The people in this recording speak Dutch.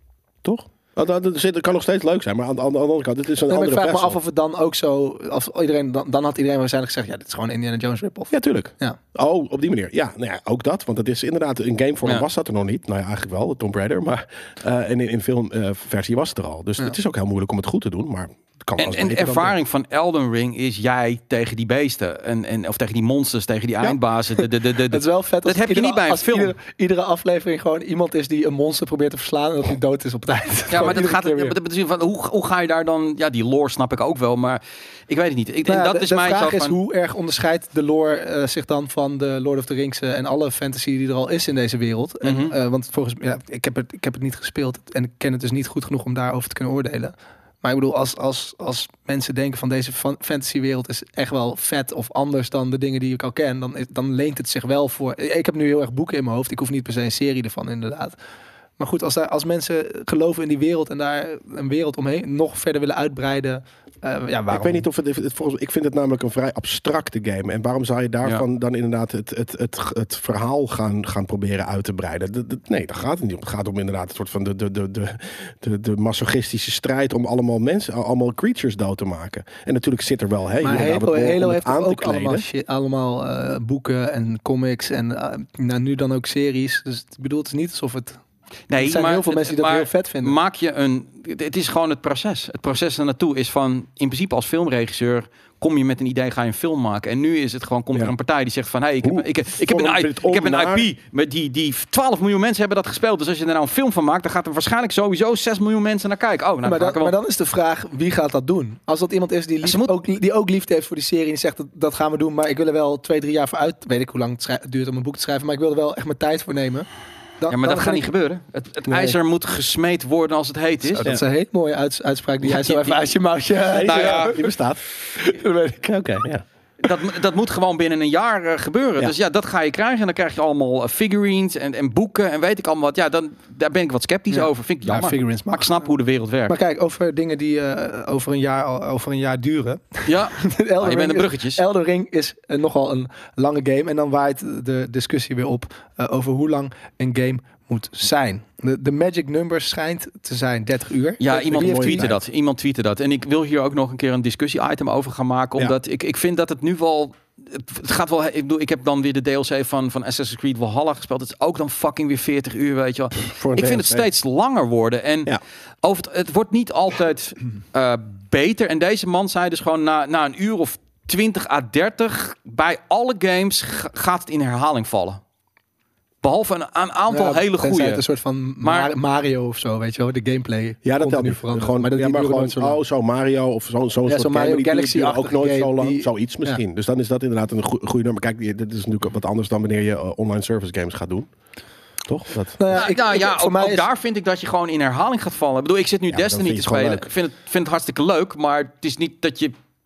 Toch? Dat, dat, dat- dat kan nog steeds leuk zijn, maar aan, de- aan de andere kant, dit is een nee, maar ik andere vraag me vessel. af of het dan ook zo, of iedereen, dan, dan had iedereen waarschijnlijk gezegd, ja, dit is gewoon Indiana Jones rip-off. Ja, tuurlijk. Ja. Oh, op die manier. Ja, nou ja, ook dat. Want het is inderdaad, in gamevorm Ja. was dat er nog niet. Nou ja, eigenlijk wel, Tomb Raider. Maar eh, en in, in filmversie was het er al. Dus het is ook heel moeilijk om het goed te doen, maar het kan wel En, eens en de beter dan dit. ervaring van Elden Ring is jij tegen die beesten. En, en, of tegen die monsters, tegen die eindbazen. De, de, de, de, Dat is wel vet. Dat als heb je iedere- niet bij een als film. Iedere, iedere aflevering gewoon iemand is die een monster probeert te verslaan en dat hij dood is op tijd. Ja, maar dat gaat. ja, maar dat betekent van, hoe, hoe ga je daar dan. Ja, die lore snap ik ook wel. Maar ik weet het niet. Ik, en Nou ja, dat de, is de mijn vraag zo is van- hoe erg onderscheidt de lore eh, zich dan van de Lord of the Rings eh, en alle fantasy die er al is in deze wereld. En, Mhm. eh, want volgens ja, ik heb het, ik heb het niet gespeeld en ik ken het dus niet goed genoeg om daarover te kunnen oordelen. Maar ik bedoel, als, als, als mensen denken van deze fan- fantasywereld is echt wel vet of anders dan de dingen die ik al ken, dan, is- dan leent het zich wel voor. Ik heb nu heel erg boeken in mijn hoofd. Ik hoef niet per se een serie ervan, inderdaad. Maar goed, als, daar, als mensen geloven in die wereld en daar een wereld omheen nog verder willen uitbreiden, eh, Eh, ja, waarom? Ik weet niet of het, het volgens, ik vind het namelijk een vrij abstracte game. En waarom zou je daarvan dan inderdaad het, het, het, het verhaal gaan, gaan proberen uit te breiden? Dat- dat- nee, daar gaat het niet om. Het gaat om inderdaad een soort van de, de, de, de, de, de masochistische strijd om allemaal mensen, allemaal creatures dood te maken. En natuurlijk zit er wel hè, hier en Maar daar wat Halo, lol om Halo het heeft aan te ook kleden. allemaal, shit- allemaal eh, boeken en comics en eh, nou, nu dan ook series. Dus ik bedoel, het is niet alsof het... Nee, Er zijn heel veel mensen die dat maar heel vet vinden. Maak je een. Het is gewoon het proces. Het proces naartoe is van. In principe als filmregisseur. Kom je met een idee, ga je een film maken. En nu is het gewoon, komt Ja. er een partij die zegt van... Hey, ik, Hoe heb, ik, ik, heb vormt een, dit I- ik heb om een IP. Met die, die 12 miljoen mensen hebben dat gespeeld. Dus als je er nou een film van maakt... dan gaat er waarschijnlijk sowieso 6 miljoen mensen naar kijken. Oh, nou, maar, dan ga dan, ik er wel- maar dan is de vraag, wie gaat dat doen? Als dat iemand is die, lief, Ze moet- ook, die ook liefde heeft voor die serie en zegt, dat, dat gaan we doen. Maar ik wil er wel twee, drie jaar voor uit. Weet ik hoe lang het schrij- duurt om een boek te schrijven. Maar ik wil er wel echt mijn tijd voor nemen. Dan, Ja, maar dan dat ga gaat ik- niet gebeuren. Het, het Nee. ijzer moet gesmeed worden als het heet is. Oh, Dat is een hele mooie uits- uitspraak die jij zo even uit je mouwtje... Nee, Nou ja. die bestaat. Oké, ja. Dat, dat moet gewoon binnen een jaar eh, gebeuren. Ja. Dus ja, dat ga je krijgen. En dan krijg je allemaal eh, figurines en, en boeken en weet ik allemaal wat. Ja, dan, daar ben ik wat sceptisch Ja. over. Vind ik Ja, jammer. figurines maar ik mag. snap hoe de wereld werkt. Maar kijk, over dingen die eh, over, een jaar, al- over een jaar duren. ja, Elden Ah, je bent Ring de is- bruggetjes. Elden Ring is eh, nogal een lange game. En dan waait de discussie weer op eh, over hoe lang een game moet zijn. De, de magic number schijnt te zijn 30 uur. Ja, Wie iemand heeft tweette die- dat. Iemand tweette dat. En ik wil hier ook nog een keer een discussie-item over gaan maken. Ja. Omdat ik, ik vind dat het nu wel... Het het gaat wel, ik, bedoel, ik heb dan weer de DLC van, van Assassin's Creed Valhalla gespeeld. Het is ook dan fucking weer 40 uur, weet je wel. Voor een Ik vind het DLC. steeds langer worden. En Ja. over het, het wordt niet altijd eh, beter. En deze man zei dus gewoon na, na een uur of 20 à 30... bij alle games g- gaat het in herhaling vallen. Behalve een, een aantal Ja, hele tenzij goede. het Een soort van Maar- Mar- Mario of zo, weet je wel. De gameplay. Ja, dat continu helpt niet. verandert. Gewoon, maar dat ja, die maar duren gewoon, nooit zo lang. oh, zo'n Mario of zo'n zo'n soort zo'n game, Mario maar die duren- Galaxy-achtige duren ook nooit game, zo lang. die- Zoiets misschien. Dus dan is dat inderdaad een goe- goede nummer. Kijk, dit is natuurlijk wat anders dan wanneer je eh, online service games gaat doen. Toch? Dat, Nou Ja, nou ja, voor ook, mij ook is- daar vind ik dat je gewoon in herhaling gaat vallen. Ik bedoel, ik zit nu maar dan Destiny vind te je het gewoon spelen. Ik vind het, vind het hartstikke leuk, maar het is niet dat je...